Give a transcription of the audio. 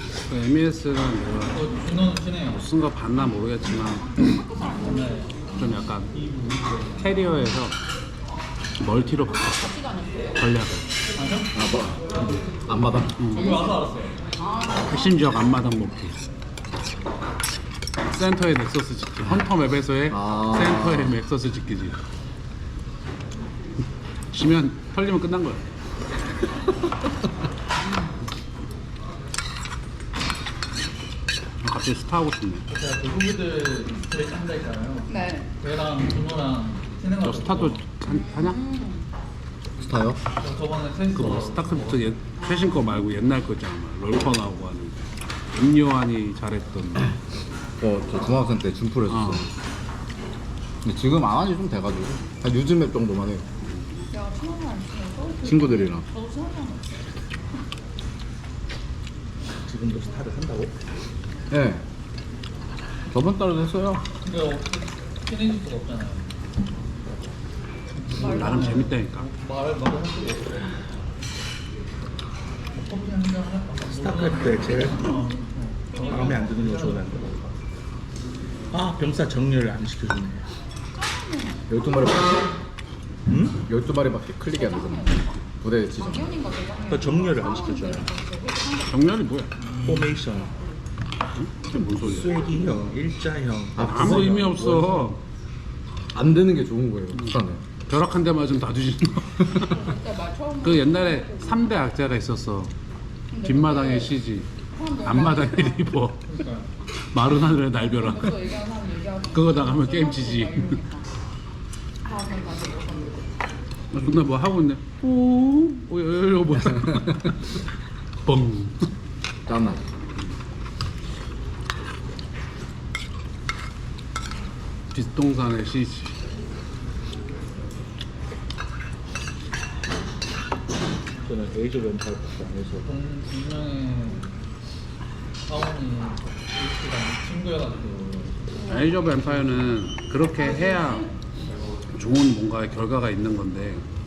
그 준호는 쓴거 봤나 모르겠지만 네. 좀 약간 캐리어에서 멀티로 바꿨어. 전략을. 아죠? 안 받아. 여기 와서 알았어요. 핵심 지역 앞마당 먹기. 센터의 넥서스 짓기. 헌터 맵에서의 아. 센터의 넥서스 짓기지. 지면 털리면 끝난 거야. 갑자기 스타 하고 싶네. 제가 그 후기들 제일 짠다 있잖아요. 네. 걔랑 준호랑 친해가지고. 너 스타도 한- 하냐? 스타요? 저 저번에 셋이서 그뭐 스타크래프트 옛, 최신 거 말고 옛날 거 있잖아. 막 롤퍼 나오고 하는. 임요한이 잘했던. 어, 저 중학생 때 준프를 했었어. 어. 근데 지금 안 하지 좀 돼가지고. 한 요즘 맵 정도만 해. 야, 친하면 안 친해서? 친구들이랑. 저도 친하지 않았어요. 지금도 스타를 한다고? 예. 저번 달에도 했어요. 근데 어, 친해질 수가 없잖아요. 나름 재밌다니까. 말을 할까? 스타크래프트에 제일 어. 마음에 안 드는 거 좋아하는 거. 아 병사 정렬 안 시켜주네. 12마리밖에, 응? 12마리밖에 클릭이 안 되잖아. 부대 지정. 대장님. 그 정렬을 안 시켜줘요. 정렬이 뭐야? 포메이션, 뭔 소리야? 쇠기형, 일자형. 아, 아무 그거 의미 없어. 안 되는 게 좋은 거예요, 부산에. 벼락 한 대 맞으면 다. 그때 말 처음 그 옛날에 3대 악자가 있었어. 뒷마당의 CG, 앞마당에 리버 그러니까 마른 하늘에 날벼락 그거 나가면 게임 지지 아 존나 뭐 하고 있네 오 어, 이거 뭐야 뻥 짠나. 뒷동산의 시시 저는 에이저 왼팔밖에 안 해서. 동 분명히 사원이 친구여가지고. 에이저 오브 엠파이어는 그렇게 해야 좋은 뭔가의 결과가 있는 건데